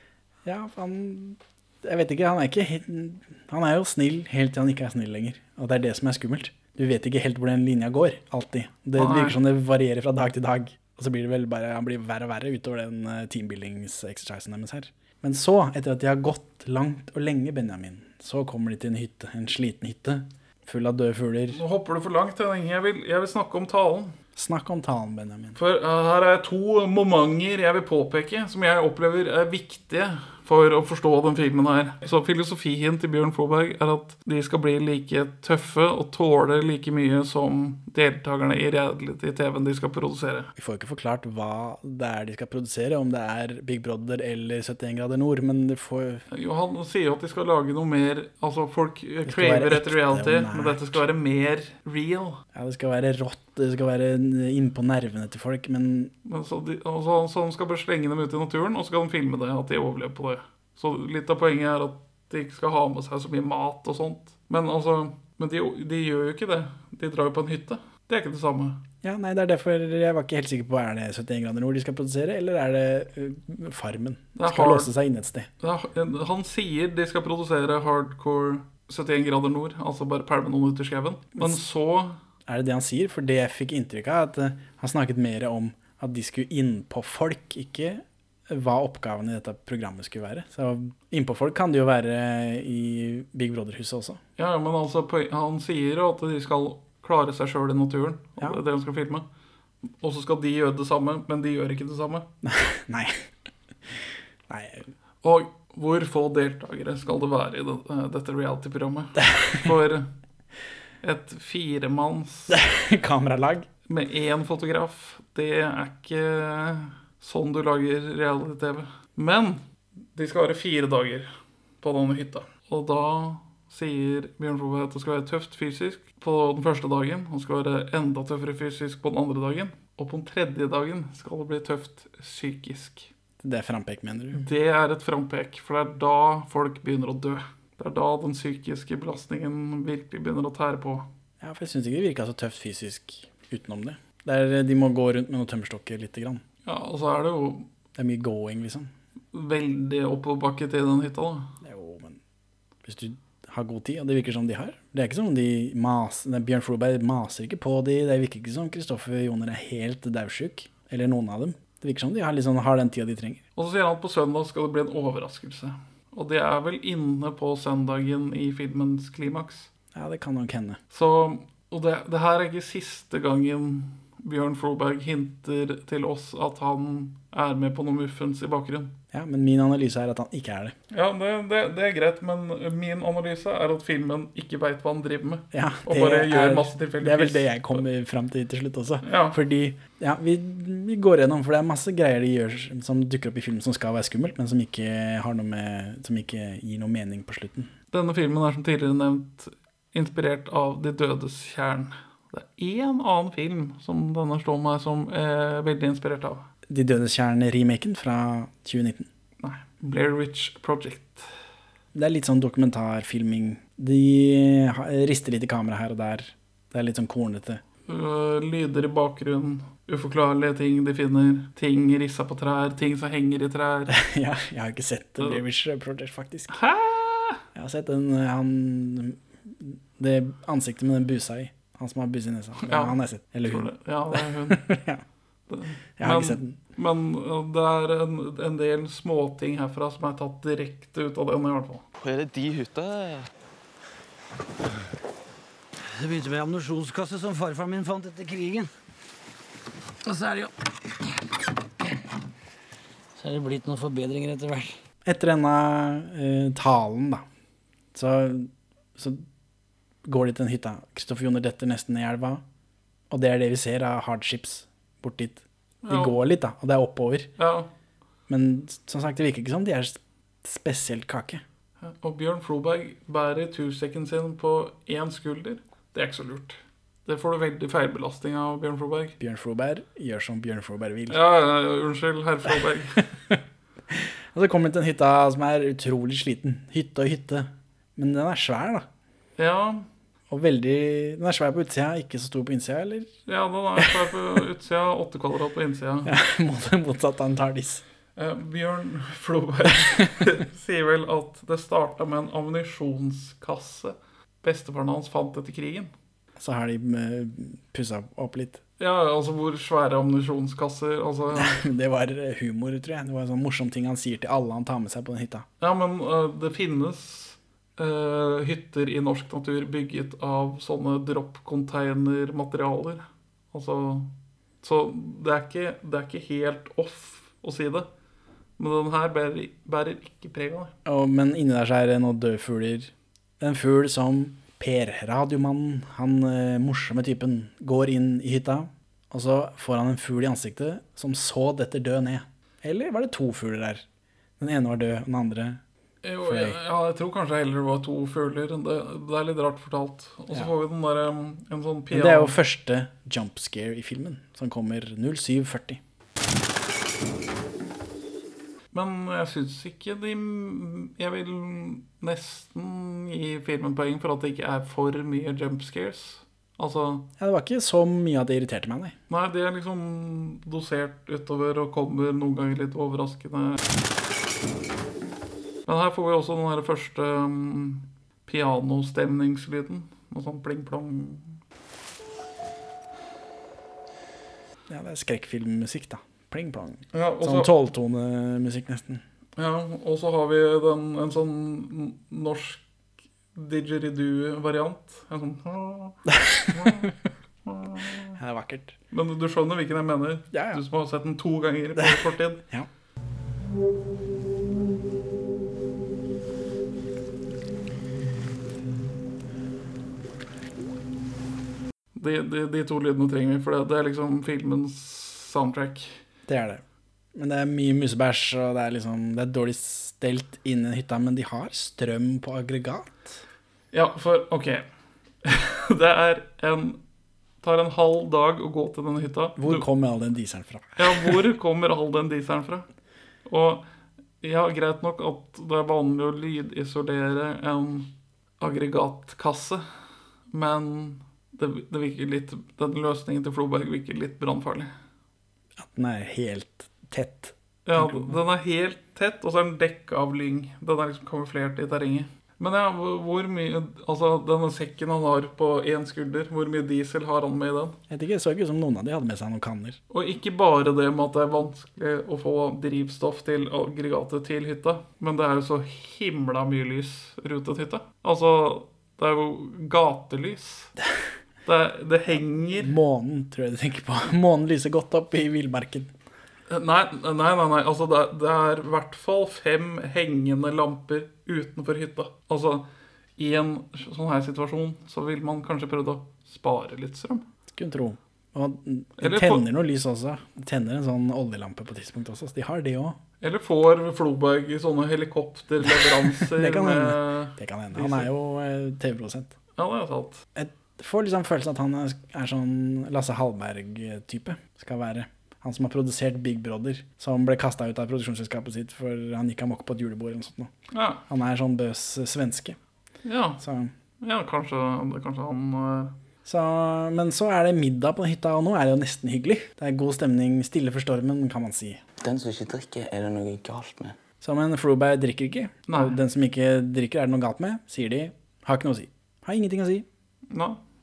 Ja, for han Jeg vet ikke, han er ikke helt Han er jo snill helt til han ikke er snill lenger. Og det er det som er skummelt. Du vet ikke helt hvor den linja går, alltid. Det virker som det varierer fra dag til dag. Og så blir det vel bare Han blir verre og verre utover den eh, teambuildings-exercisen deres her. Men så, etter at de har gått langt og lenge, Benjamin, så kommer de til en hytte. En sliten hytte full av døde fugler. Nå hopper du for langt, Jeg vil, jeg vil snakke om talen. Snakk om talen, Benjamin. For uh, her er to momenter jeg vil påpeke som jeg opplever er viktige for å forstå den filmen her. Så filosofien til Bjørn Floberg er at de skal bli like tøffe og tåle like mye som deltakerne i reality-TV-en de skal produsere. Vi får ikke forklart hva det er de skal produsere, om det er Big Brother eller 71 grader nord, men det får Jo, han sier jo at de skal lage noe mer Altså, folk craver etter reality, men dette skal være mer real. Ja, det skal være rått, det skal være innpå nervene til folk, men Men så, de, altså, så han skal bare slenge dem ut i naturen, og så skal de filme det, at de overlever på det. Så litt av poenget er at de ikke skal ha med seg så mye mat og sånt. Men altså, men de, de gjør jo ikke det. De drar jo på en hytte. Det er ikke det samme. ja, nei, det er derfor jeg var ikke helt sikker på er det 71 grader nord de skal produsere, eller er det uh, Farmen? Er Skal låse seg inne et sted. Ja, han sier de skal produsere hardcore 71 grader nord, altså bare pælme noen ut i skauen. Men så Er det det han sier? For det jeg fikk inntrykk av, at uh, han snakket mer om at de skulle inn på folk, ikke hva oppgaven i dette programmet skulle være. Så innpå folk kan det jo være i Big Brother-huset også. Ja, men altså, han sier jo at de skal klare seg sjøl i naturen. Ja. Det det de skal filme. Og så skal de gjøre det samme, men de gjør ikke det samme. Nei. Nei, Og hvor få deltakere skal det være i det, eh, dette reality-programmet? For et firemanns kameralag. med én fotograf, det er ikke sånn du lager reality-TV. Men de skal være fire dager på denne hytta. Og da sier Bjørn Floe at det skal være tøft fysisk på den første dagen. Og det skal være enda tøffere fysisk på den andre dagen. Og på den tredje dagen skal det bli tøft psykisk. Det er frampek, mener du? Det er et frampek, for det er da folk begynner å dø. Det er da den psykiske belastningen virkelig begynner å tære på. Ja, for jeg syns ikke det virka så tøft fysisk utenom det. Det er, de må gå rundt med noen tømmerstokker lite grann. Ja, Og så er det jo Det er mye going, liksom. veldig oppoverbakke til den hytta, da. Jo, men hvis du har god tid, og det virker som de har Det er ikke som om de maser Bjørn Floberg maser ikke på de, det virker ikke som Kristoffer Joner er helt daudsjuk. Eller noen av dem. Det virker som de har, liksom, har den tida de trenger. Og så sier han at på søndag skal det bli en overraskelse. Og det er vel inne på søndagen i filmens klimaks. Ja, det kan nok hende. Så, og det, det her er ikke siste gangen Bjørn Floberg hinter til oss at han er med på noe muffens i bakgrunnen. Ja, Men min analyse er at han ikke er det. Ja, det, det, det er greit, men min analyse er at filmen ikke veit hva han driver med. Ja, Og det er, gjør masse tilfeldig Det er vel det jeg kommer fram til til slutt også. Ja. Fordi ja, vi, vi går gjennom, for det er masse greier de gjør som dukker opp i filmen som skal være skummelt, men som ikke, med, som ikke gir noe mening på slutten. Denne filmen er som tidligere nevnt inspirert av De dødes kjern. Det er én annen film som denne slår meg som er veldig inspirert av. De dødes kjern-remaken fra 2019. Nei, Blair Witch Project. Det er litt sånn dokumentarfilming. De rister litt i kamera her og der. Det er litt sånn kornete. Øh, lyder i bakgrunnen, uforklarlige ting de finner. Ting rissa på trær, ting som henger i trær. ja, jeg har ikke sett Blair Witch Project, faktisk. Hæ? Jeg har sett den eh, han Det ansiktet med den busa i. Han som har buss i nesa. Ja, Ja. han har jeg sett. Eller hun. det. Ja, det er hun. ja. Det- Jeg har Men- ikke sett den. Men øh, det er en, en del småting herfra som er tatt direkte ut av den, i hvert fall. Hvor er det de hytta Det begynte med ammunisjonskasse som farfaren min fant etter krigen. Og så er det jo Så er det blitt noen forbedringer etter hvert. Etter denne uh, talen, da, så, så går de til den hytta. Kristoffer Joner detter nesten ned i elva. Og det er det vi ser av hardships bort dit. De Ja. går litt, da, og det er oppover. Ja. Men som sagt, det virker ikke som de er spesielt kake. Og Bjørn Floberg bærer tursekken sin på én skulder. Det er ikke så lurt. Det får du veldig feilbelastning av Bjørn Floberg. Bjørn Floberg gjør som Bjørn Floberg vil. Ja, ja, ja, unnskyld, herr Floberg. Og så kommer vi til en hytta som er utrolig sliten. Hytte og hytte. Men den er svær, da. Ja, Og veldig Den er svær på utsida, ikke så stor på innsida, eller? ja den er svær på utsida, åtte kvadrat på innsida. Ja, motsatt av en TARDIS. Eh, Bjørn Floberg sier vel at det starta med en ammunisjonskasse bestefaren hans fant etter krigen. Så har de eh, pussa opp litt. Ja, altså hvor svære ammunisjonskasser Altså Det var eh, humor, tror jeg. Det var en sånn morsom ting han sier til alle han tar med seg på den hytta. Ja, men uh, det finnes øh, hytter i norsk natur bygget av sånne drop-container-materialer. Altså Så det er, ikke, det er ikke helt off å si det. Men den her bærer, bærer ikke preg av det. Oh, men inni der så er det noen døde fugler. En fugl som Per, radiomannen, han eh, morsomme typen, går inn i hytta, og så får han en fugl i ansiktet som så detter død ned. Eller var det to fugler der? Den ene var død, den andre Jo, jeg, ja, jeg tror kanskje heller det var to fugler. Det, det er litt rart fortalt. Og så Ja. får vi den der, um, en sånn Men piano... det er jo første jump scare i filmen, som kommer 0740. Men jeg syns ikke de Jeg vil nesten gi filmen poeng for at det ikke er for mye jump scares. Altså Ja, det var ikke så mye at det irriterte meg, nei. Nei, det er liksom dosert utover og kommer noen ganger litt overraskende. Men her får vi også den første um, pianostemningslyden. Noe sånn pling-plong. Ja, det er skrekkfilmmusikk, da. Pling plong. Ja, Sånn så tolvtonemusikk, nesten. ja, og så har vi den, en sånn norsk didgeridoo-variant. En sånn Det er vakkert. Men du skjønner hvilken jeg mener? Ja, ja. Du som har sett den to ganger på kort tid. Ja. De, de, de to lydene trenger vi, for det, det er liksom filmens soundtrack. Det er det. Men det er mye musebæsj, og det er liksom Det er dårlig stelt inni hytta, men de har strøm på aggregat. Ja, for OK. Det er en Tar en halv dag å gå til denne hytta. Hvor Du- kommer all den dieselen fra? Ja, hvor kommer all den dieselen fra? Og ja, greit nok at det er vanlig å lydisolere en aggregatkasse, men det, det virker litt, den løsningen til Floberg virker litt brannfarlig. At den er helt tett. Ja, den er helt tett, og så er den dekka av lyng. Den er liksom kamuflert i terrenget. Men ja, hvor mye Altså, denne sekken han har på én skulder, hvor mye diesel har han med i den? Jeg vet ikke, Det så ikke ut som noen av de hadde med seg noen kanner. Og ikke bare det med at det er vanskelig å få drivstoff til aggregatet til hytta, men det er jo så himla mye lys rundt en hytte. Altså, det er jo gatelys. Det, det henger Månen, tror jeg du tenker på. Månen lyser godt opp i villmarken. Nei, nei, nei. nei. Altså, det, er- det er i hvert fall fem hengende lamper utenfor hytta. Altså, i en sånn her situasjon så vil man kanskje prøvd å spare litt strøm. Skulle tro. Og de tenner noe lys også. De tenner en sånn oljelampe på et tidspunkt også, så de har det òg. Eller får Floberg sånne helikopterleveranser Det kan hende. Det kan hende. Han er jo eh, TV-produsent. Ja, det er sant. Jeg får liksom følelsen at han er, er sånn Lasse Hallberg-type. Skal være. Han som har produsert Big Brother, som ble kasta ut av produksjonsselskapet sitt for han gikk amok på et julebord eller noe sånt. nå. Ja, Han er sånn bøs svenske. ja, Så, ja kanskje, kanskje han eh, så, men så er det middag på hytta, og nå er det jo nesten hyggelig. Det er god stemning, stille for stormen, kan man si. Den som ikke drikker, er det noe galt med. Så men Froberg drikker ikke. Nei. Og den som ikke drikker, er det noe galt med, sier de. Har ikke noe å si. Har ingenting å si. Nei.